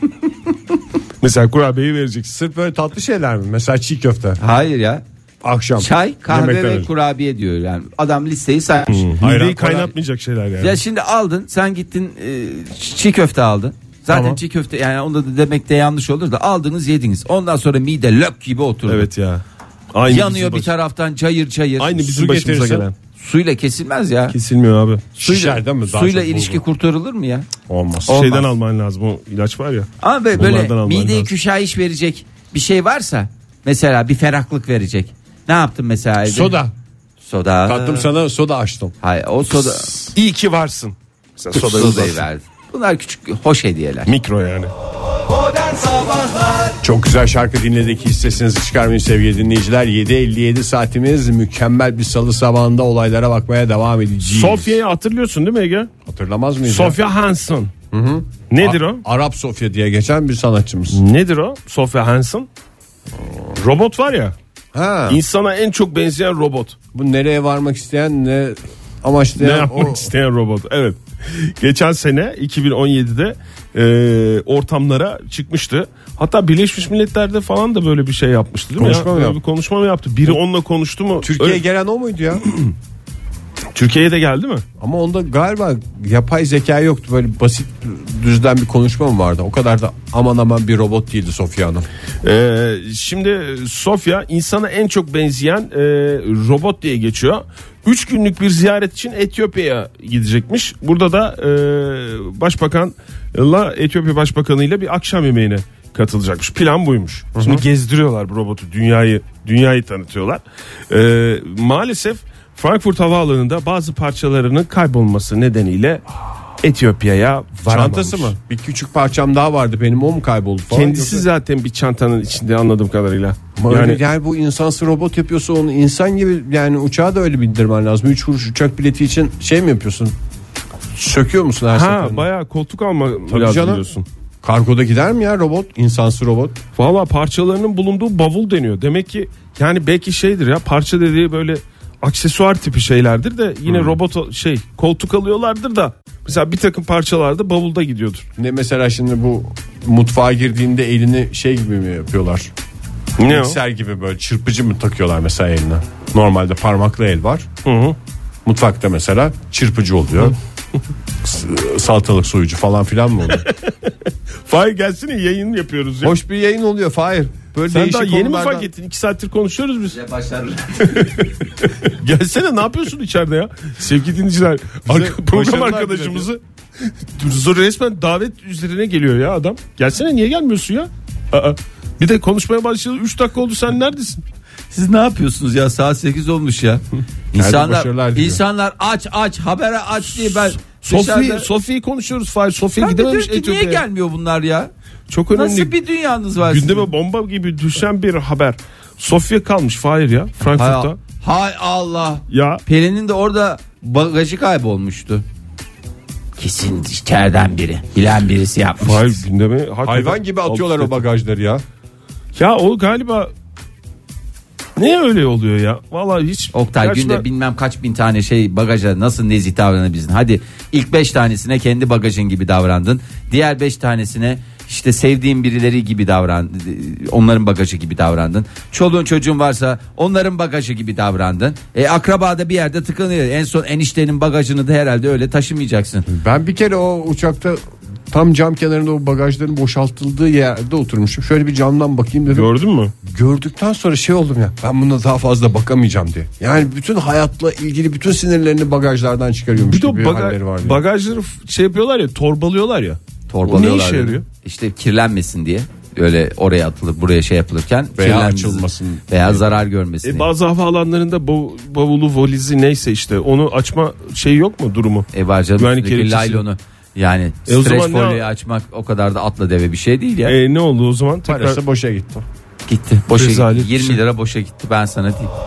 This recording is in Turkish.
Mesela kurabiyeyi vereceksin. Sırf böyle tatlı şeyler mi? Mesela çiğ köfte. Hayır ya. Akşam. Çay, kahve Yemekten ve önce. kurabiye diyor yani. Adam listeyi saymış. Mideyi kaynatmayacak şeyler yani. Ya şimdi aldın sen gittin e, çiğ köfte aldın. Zaten Tamam. çiğ köfte yani onda da demek de yanlış olur da aldınız yediniz. Ondan sonra mide lök gibi oturdu. Evet ya. Aynı Yanıyor bizim bir baş- taraftan çayır çayır. Aynı bizim Su başımıza getirirsen- gelen. Suyla kesilmez ya. Kesilmiyor abi. Suyla, Şişerden mi daha suyla çok ilişki bozulur? kurtarılır mı ya? Olmaz. Olmaz. Şeyden alman lazım o ilaç var ya. Ama böyle, Bunlardan böyle alman mideyi lazım. küşayiş verecek bir şey varsa mesela bir ferahlık verecek. Ne yaptın mesela? evde? Soda. Soda. Tattım sana soda açtım. Hayır o soda. İyi ki varsın. Mesela sodayı Sodayı uzatsın. verdi. Bunlar küçük hoş hediyeler. Mikro yani. Modern Sabahlar Çok güzel şarkı dinledik. Hissesinizi çıkarmayın sevgili dinleyiciler. 7.57 saatimiz mükemmel bir salı sabahında olaylara bakmaya devam edeceğiz. Sofya'yı hatırlıyorsun değil mi Ege? Hatırlamaz mıyız? ya? Sofya Hanson. Nedir o? Arap Sofya diye geçen bir sanatçımız. Nedir o? Sofya Hanson. Robot var ya. Ha, İnsana en çok benzeyen robot. bu nereye varmak isteyen ne Ne amaçlayan yapmak o- isteyen robot. Evet. Geçen sene 2017'de e, ortamlara çıkmıştı. Hatta Birleşmiş Milletler'de falan da böyle bir şey yapmıştı değil mi? Konuşma mı ya? Böyle yaptı? bir konuşma mı yaptı? Biri onunla konuştu mu? Türkiye'ye Öyle- gelen o muydu ya? Türkiye'ye de geldi mi? Ama onda galiba yapay zeka yoktu. Böyle basit düzden bir konuşma mı vardı? O kadar da aman aman bir robot değildi Sofya Hanım. Ee, şimdi Sofya insana en çok benzeyen e, robot diye geçiyor. 3 günlük bir ziyaret için Etiyopya'ya gidecekmiş. Burada da e, başbakanla Etiyopya başbakanıyla bir akşam yemeğine katılacakmış. Plan buymuş. Şimdi gezdiriyorlar bu robotu dünyayı dünyayı tanıtıyorlar. Ee, maalesef Frankfurt Havaalanı'nda bazı parçalarının kaybolması nedeniyle Etiyopya'ya varamamış. Çantası mı? Bir küçük parçam daha vardı benim o mu kayboldu falan? Kendisi Yoksa- zaten bir çantanın içinde anladığım kadarıyla. Ama öyle- yani, bu insansı robot yapıyorsa onu insan gibi yani uçağa da öyle bindirmen lazım. 3 kuruş uçak bileti için şey mi yapıyorsun? Söküyor musun her Ha seferinde? bayağı koltuk alma lazım canım. diyorsun. Kargoda gider mi ya robot? İnsansı robot. Valla parçalarının bulunduğu bavul deniyor. Demek ki yani belki şeydir ya parça dediği böyle aksesuar tipi şeylerdir de yine robot o- şey koltuk alıyorlardır da mesela bir takım parçalarda bavulda gidiyordur. Ne mesela şimdi bu mutfağa girdiğinde elini şey gibi mi yapıyorlar? Ne o? Mikser gibi böyle çırpıcı mı takıyorlar mesela eline? Normalde parmaklı el var. Mutfakta mesela çırpıcı oluyor. S- Salatalık soyucu falan filan mı oluyor? Fahir gelsin ya, yayın yapıyoruz ya. Hoş bir yayın oluyor Fahir. Böyle Sen değişik daha yeni mi konulardan- fark ettin? İki saattir konuşuyoruz biz. Başlar. Gelsene ne yapıyorsun içeride ya? Sevgili dinleyiciler arka- program başarılar arkadaşımızı zor resmen davet üzerine geliyor ya adam. Gelsene niye gelmiyorsun ya? Aa, bir de konuşmaya başladı 3 dakika oldu sen neredesin? Siz ne yapıyorsunuz ya saat 8 olmuş ya. İnsanlar, başarılar diliyor. insanlar aç aç habere aç diye ben Sofi, dışarıda- Sofi'yi konuşuyoruz Fahir. Sofi Ben de diyorum gidememiş ki niye Etiyopya'ya. gelmiyor bunlar ya? Çok önemli. Nasıl bir dünyanız var sizin? Gündeme bomba gibi düşen bir haber. Sofya kalmış Fahir ya Frankfurt'ta. Hay, hay Allah. Ya Pelin'in de orada bagajı kaybolmuştu. Kesin içeriden biri. Bilen birisi yapmış. Fahir gündeme hakikaten- Hayvan gibi atıyorlar o bagajları ya. Ya o galiba Niye öyle oluyor ya? Vallahi hiç Oktay Gerçi ben- günde bilmem kaç bin tane şey bagaja nasıl nezih davranabilirsin? Hadi ilk beş tanesine kendi bagajın gibi davrandın. Diğer beş tanesine işte sevdiğin birileri gibi davran, onların bagajı gibi davrandın. Çoluğun çocuğun varsa onların bagajı gibi davrandın. E akraba da bir yerde tıkanıyor. En son eniştenin bagajını da herhalde öyle taşımayacaksın. Ben bir kere o uçakta tam cam kenarında o bagajların boşaltıldığı yerde oturmuşum. Şöyle bir camdan bakayım dedim. Gördün mü? Gördükten sonra şey oldum ya. Ben buna daha fazla bakamayacağım diye. Yani bütün hayatla ilgili bütün sinirlerini bagajlardan çıkarıyormuş Bir de o gibi bir baga- halleri vardı. bagajları f- şey yapıyorlar ya torbalıyorlar ya. Torbalıyorlar. O ne işe beni. yarıyor? İşte kirlenmesin diye. Öyle oraya atılıp buraya şey yapılırken Veya kirlenmesin açılmasın. veya zarar görmesin. E, diye. bazı havaalanlarında bav- bavulu valizi neyse işte onu açma şeyi yok mu durumu? E var canım Güvenlik üstündeki gerekçesi. laylonu yani E o streç zaman ne- folyoyu açmak o kadar da atla deve bir şey değil ya. E, ne oldu o zaman? Tekrar Parası boşa gitti. gitti. Boşa Rezalet bir 20 şey. lira boşa gitti ben sana diyeyim.